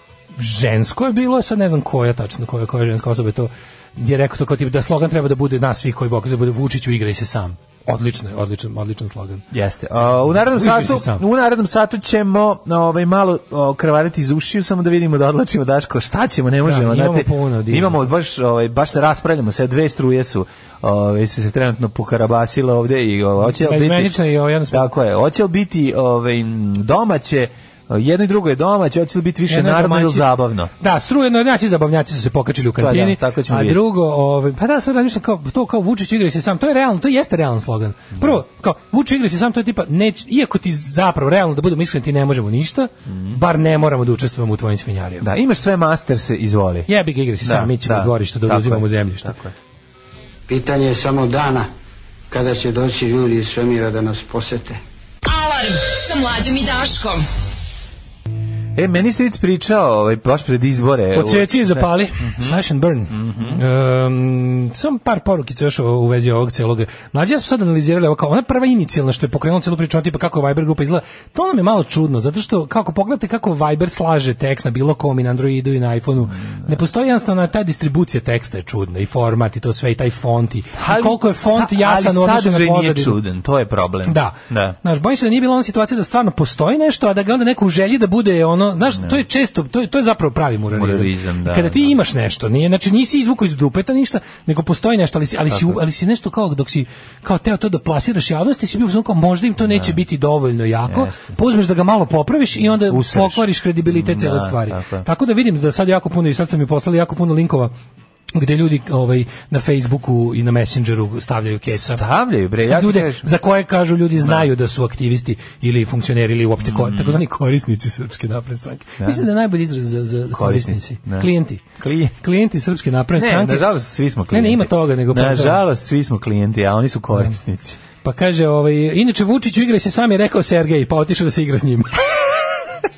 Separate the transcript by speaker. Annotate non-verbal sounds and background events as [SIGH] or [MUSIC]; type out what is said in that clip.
Speaker 1: žensko je bilo, sad ne znam koja tačno, koja, koja ženska osoba je to, je rekao to kao tipa da slogan treba da bude nas svih koji bokaju, da bude Vučić u igraj se sam. Odlično je, odličan, odličan slogan.
Speaker 2: Jeste. A, u narednom
Speaker 1: Uzmi si
Speaker 2: satu
Speaker 1: sam.
Speaker 2: u narednom satu ćemo ovaj malo o, krvariti iz ušiju samo da vidimo da odlačimo Daško. Šta ćemo, ne možemo,
Speaker 1: Da, imamo
Speaker 2: znate.
Speaker 1: puno, divno.
Speaker 2: imamo baš ovaj baš se raspravljamo, sve dve struje su ovaj su se trenutno pokarabasile ovde i ovaj, hoće li biti
Speaker 1: Bezmenična i ovaj jednostavno.
Speaker 2: Tako je. Hoće li biti ovaj m, domaće jedno i drugo je domaće, hoće li biti više
Speaker 1: Jedno je
Speaker 2: narodno ili
Speaker 1: domaći-
Speaker 2: zabavno?
Speaker 1: Da, struja naši zabavnjaci su se pokačili u
Speaker 2: Pa da,
Speaker 1: kantini.
Speaker 2: tako ćemo
Speaker 1: a
Speaker 2: vidjeti.
Speaker 1: drugo, ovaj pa da sad razmišljam kao to kao Vučić igra se sam, to je realno, to jeste realan slogan. Prvo, kao Vučić igra se sam, to je tipa neć, iako ti zapravo realno da budemo iskreni ti ne možemo ništa,
Speaker 2: Mhm.
Speaker 1: bar ne moramo da učestvujemo u tvojim svinjarijama.
Speaker 2: Da, imaš sve master se izvoli.
Speaker 1: Jebi ga igra se
Speaker 2: Da,
Speaker 1: sam, mi ćemo
Speaker 2: da.
Speaker 1: u dvorištu da
Speaker 2: Tako
Speaker 1: uzimamo
Speaker 2: je.
Speaker 1: zemljište.
Speaker 3: Pitanje je samo dana kada će doći ljudi iz svemira da nas posete.
Speaker 4: Alarm sa mlađom i Daškom.
Speaker 2: E, meni ste vic pričao, ovaj, baš pred izbore.
Speaker 1: Od sveci je
Speaker 2: Da.
Speaker 1: zapali,
Speaker 2: Mhm.
Speaker 1: slash and burn. Um, samo par porukica još u vezi ovog celog. Mlađe, ja smo sad analizirali ovo kao ona prva inicijalna što je pokrenula celu priču, ono tipa kako Viber grupa izgleda, to nam je malo čudno, zato što kako pogledate kako Viber slaže tekst na bilo kom i na Androidu i na iPhoneu, ne postoji jednostavno ta distribucija teksta je čudna i format i to sve i taj font i, i
Speaker 2: Ali
Speaker 1: koliko je font
Speaker 2: sa-
Speaker 1: jasan u
Speaker 2: ali
Speaker 1: odnosu na
Speaker 2: sadržaj nije
Speaker 1: pozadinu.
Speaker 2: čudan, to je problem.
Speaker 1: Da.
Speaker 2: da.
Speaker 1: Znaš, bojim se da nije bila ona situacija da stvarno postoji nešto, a da ga onda neko želji da bude ono, znaš, to je često, to je, to je zapravo pravi muralizam.
Speaker 2: Muralizam, da,
Speaker 1: Kada ti imaš nešto, nije, znači nisi izvukao iz dupeta ništa, nego postoji nešto, ali si, ali si,
Speaker 2: Tako je.
Speaker 1: ali si nešto kao dok si kao teo to da plasiraš javnosti, si bio u fazonu kao možda im to neće biti dovoljno jako, pa uzmeš da ga malo popraviš i onda
Speaker 2: Usreš.
Speaker 1: pokvariš kredibilitet cele
Speaker 2: Da,
Speaker 1: stvari.
Speaker 2: tako je.
Speaker 1: Tako da vidim da sad jako puno i sad ste mi poslali jako puno linkova gde ljudi ovaj na Facebooku i na Messengeru stavljaju keca
Speaker 2: Stavljaju, bre, E, ja ti
Speaker 1: ljude
Speaker 2: kažem.
Speaker 1: za koje kažu ljudi znaju da su aktivisti ili funkcioneri ili uopšte ko, takozvani korisnici srpske napredne stranke.
Speaker 2: Mm. Da.
Speaker 1: Mislim da je najbolji izraz za, za korisnici,
Speaker 2: da.
Speaker 1: klijenti.
Speaker 2: Klijenti.
Speaker 1: Klijenti srpske napredne
Speaker 2: Ne,
Speaker 1: stranke.
Speaker 2: nažalost, svi smo klijenti.
Speaker 1: Ne, ne, ima toga, nego pa-
Speaker 2: Nažalost, svi smo klijenti, a oni su korisnici.
Speaker 1: Pa kaže, ovaj, inače Vučić u igri se sam je rekao Sergej, pa otišao da se igra s
Speaker 2: [LAUGHS]
Speaker 1: njim.